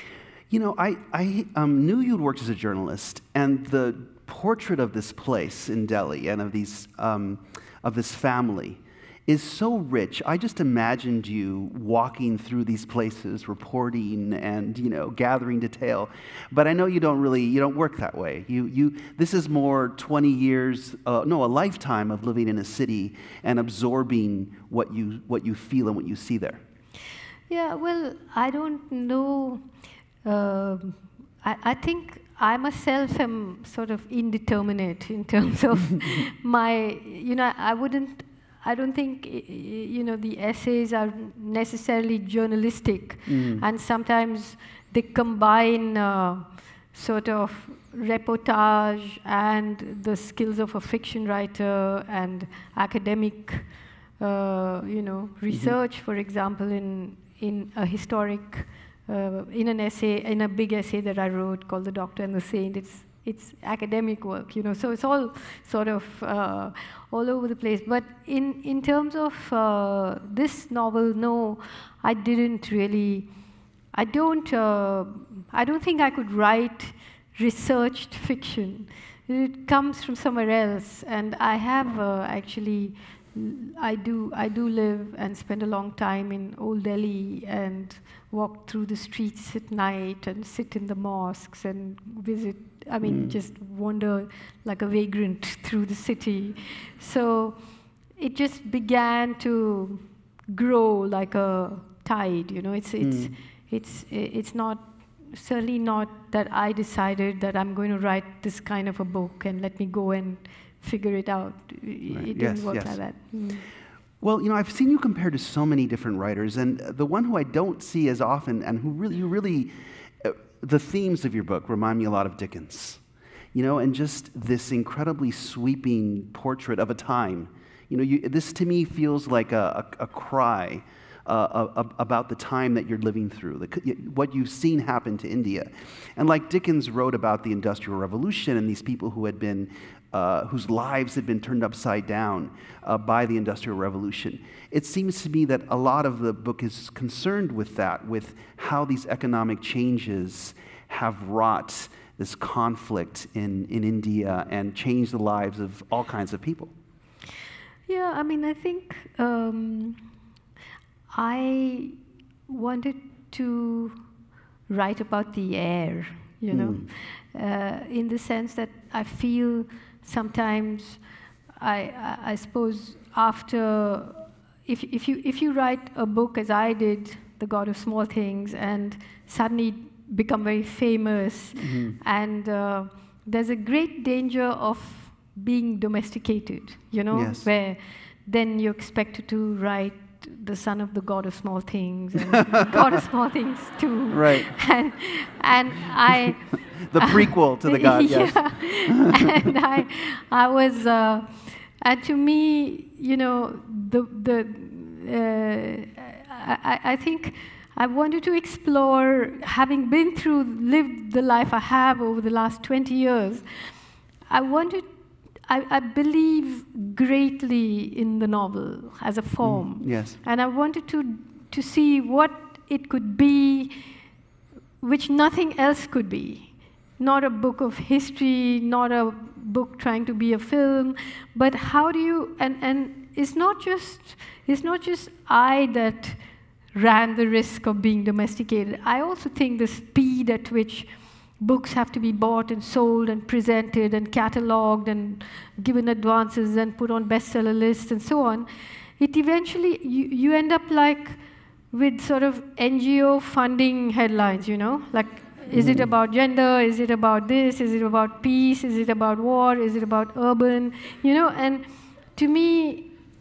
You know, I, I um, knew you'd worked as a journalist, and the portrait of this place in Delhi and of, these, um, of this family is so rich. I just imagined you walking through these places, reporting and you know gathering detail. But I know you don't really you don't work that way. You you this is more 20 years, uh, no, a lifetime of living in a city and absorbing what you what you feel and what you see there. Yeah, well, I don't know. Uh, I, I think I myself am sort of indeterminate in terms of my, you know, I wouldn't I don't think you know the essays are necessarily journalistic, mm. and sometimes they combine uh, sort of reportage and the skills of a fiction writer and academic, uh, you know, mm-hmm. research. Mm-hmm. For example, in in a historic, uh, in an essay, in a big essay that I wrote called "The Doctor and the Saint," it's it's academic work, you know. So it's all sort of uh, all over the place. But in in terms of uh, this novel, no, I didn't really. I don't. Uh, I don't think I could write researched fiction. It comes from somewhere else, and I have uh, actually. I do. I do live and spend a long time in Old Delhi and walk through the streets at night and sit in the mosques and visit I mean, mm. just wander like a vagrant through the city. So it just began to grow like a tide. You know, it's it's mm. it's it's not certainly not that I decided that I'm going to write this kind of a book and let me go and figure it out. Right. It didn't yes, work yes. like that. Mm. Well, you know, I've seen you compared to so many different writers, and the one who I don't see as often, and who really, you really the themes of your book remind me a lot of Dickens, you know, and just this incredibly sweeping portrait of a time. You know, you, this to me feels like a, a, a cry uh, about the time that you're living through, the, what you've seen happen to India. And like Dickens wrote about the Industrial Revolution and these people who had been uh, whose lives had been turned upside down uh, by the Industrial Revolution. It seems to me that a lot of the book is concerned with that, with how these economic changes have wrought this conflict in, in India and changed the lives of all kinds of people. Yeah, I mean, I think um, I wanted to write about the air, you know, mm. uh, in the sense that I feel sometimes I, I, suppose after if, if you if you write a book as I did, The God of Small Things, and suddenly become very famous, mm-hmm. and uh, there's a great danger of being domesticated, you know, yes. where then you're expected to write the son of the god of small things and god of small things too. Right. And and I the prequel to the god, yes. and I I was uh, and to me, you know, the the uh, I, I think I wanted to explore, having been through, lived the life I have over the last 20 years, I wanted I, I, believe greatly in the novel as a form. Mm, yes. And I wanted to, to see what it could be, which nothing else could be. Not a book of history, not a book trying to be a film, but how do you, and, and it's not just, it's not just I that ran the risk of being domesticated. I also think the speed at which books have to be bought and sold and presented and cataloged and given advances and put on bestseller lists and so on, it eventually, you, you end up like with sort of NGO funding headlines, you know? Like, is it mm. about gender? Is it about this? Is it about peace? Is it about war? Is it about urban? You know, and to me,